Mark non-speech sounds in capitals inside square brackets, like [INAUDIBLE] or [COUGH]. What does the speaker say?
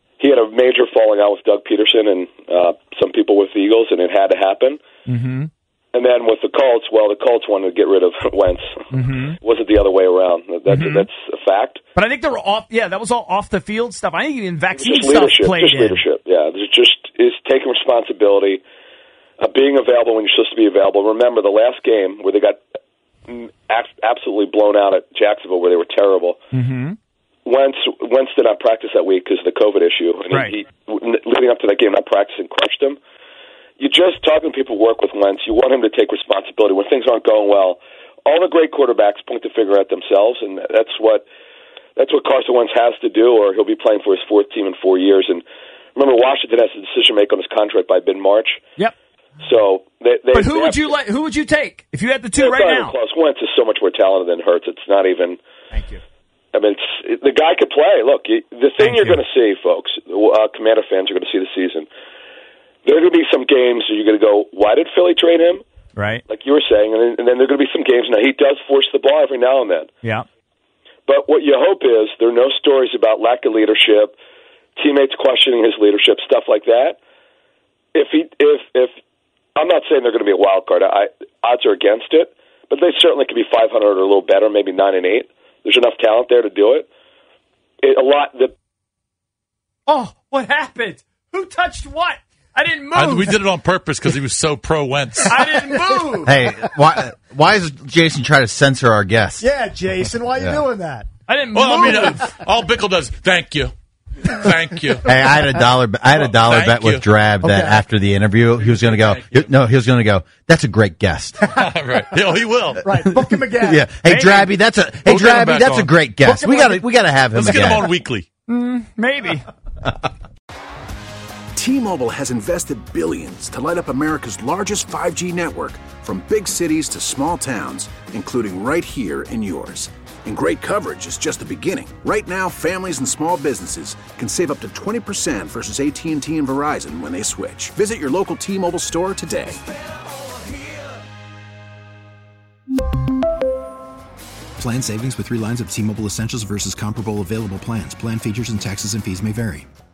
He had a major falling out with Doug Peterson and uh, some people with the Eagles, and it had to happen. mm-hmm. And then with the Colts, well, the Colts wanted to get rid of [LAUGHS] Wentz. Mm-hmm. It wasn't the other way around. That's that's a fact. But I think they were off. Yeah, that was all off the field stuff. I think even vaccine Just stuff leadership. played Just in. leadership. Yeah, there's just is taking responsibility, uh, being available when you're supposed to be available. Remember the last game where they got mm, abs- absolutely blown out at Jacksonville, where they were terrible. Mhm. Wentz, Wentz did not practice that week because of the COVID issue, and Right. he, he leading up to that game not practicing crushed him. You just talking to people who work with Wentz. You want him to take responsibility when things aren't going well. All the great quarterbacks point the finger at themselves, and that's what that's what Carson Wentz has to do, or he'll be playing for his fourth team in four years. And remember, Washington has a decision to make on his contract by mid March. Yep. So, they, they, But they who would have- you let? Who would you take if you had the two It's right not even now? Close. Wentz is so much more talented than Hurts. It's not even. Thank you. I mean, it's, it, the guy could play. Look, you, the thing Thank you're you. going to see, folks, uh, Commander fans are going to see this season. There are going to be some games that you're going to go, why did Philly trade him? Right. Like you were saying, and then, and then there are going to be some games. Now, he does force the ball every now and then. Yeah. But what you hope is there are no stories about lack of leadership, teammates questioning his leadership, stuff like that. If he, if, if I'm not saying they're going to be a wild card. I, odds are against it, but they certainly could be 500 or a little better, maybe nine and eight. There's enough talent there to do it. it a lot. The Oh, what happened? Who touched what? I didn't move. I- Oh. we did it on purpose because he was so pro Wentz. I didn't move. Hey, why why is Jason trying to censor our guests? Yeah, Jason, why are you Yeah. doing that? I didn't Well, I move. mean, uh, all Bickle does. Thank you, thank you. Hey, I had a dollar. I had a dollar Thank bet you. with Drab that Okay. after the interview, he was going to go. No, he was going to go. That's a great guest. right? Yeah, he will. Right, book him again. yeah. Hey, Hey, Drabby, that's a. Hey, We'll get him Drabby, back that's on. a great guest. him We on- got to. We got to have him. Let's get again. him on weekly. Maybe. T-Mobile has invested billions to light up America's largest 5G network from big cities to small towns, including right here in yours. And great coverage is just the beginning. Right now, families and small businesses can save up to 20% versus AT&T and Verizon when they switch. Visit your local T-Mobile store today. Plan savings with three lines of T Mobile Essentials versus comparable available plans. Plan features and taxes and fees may vary.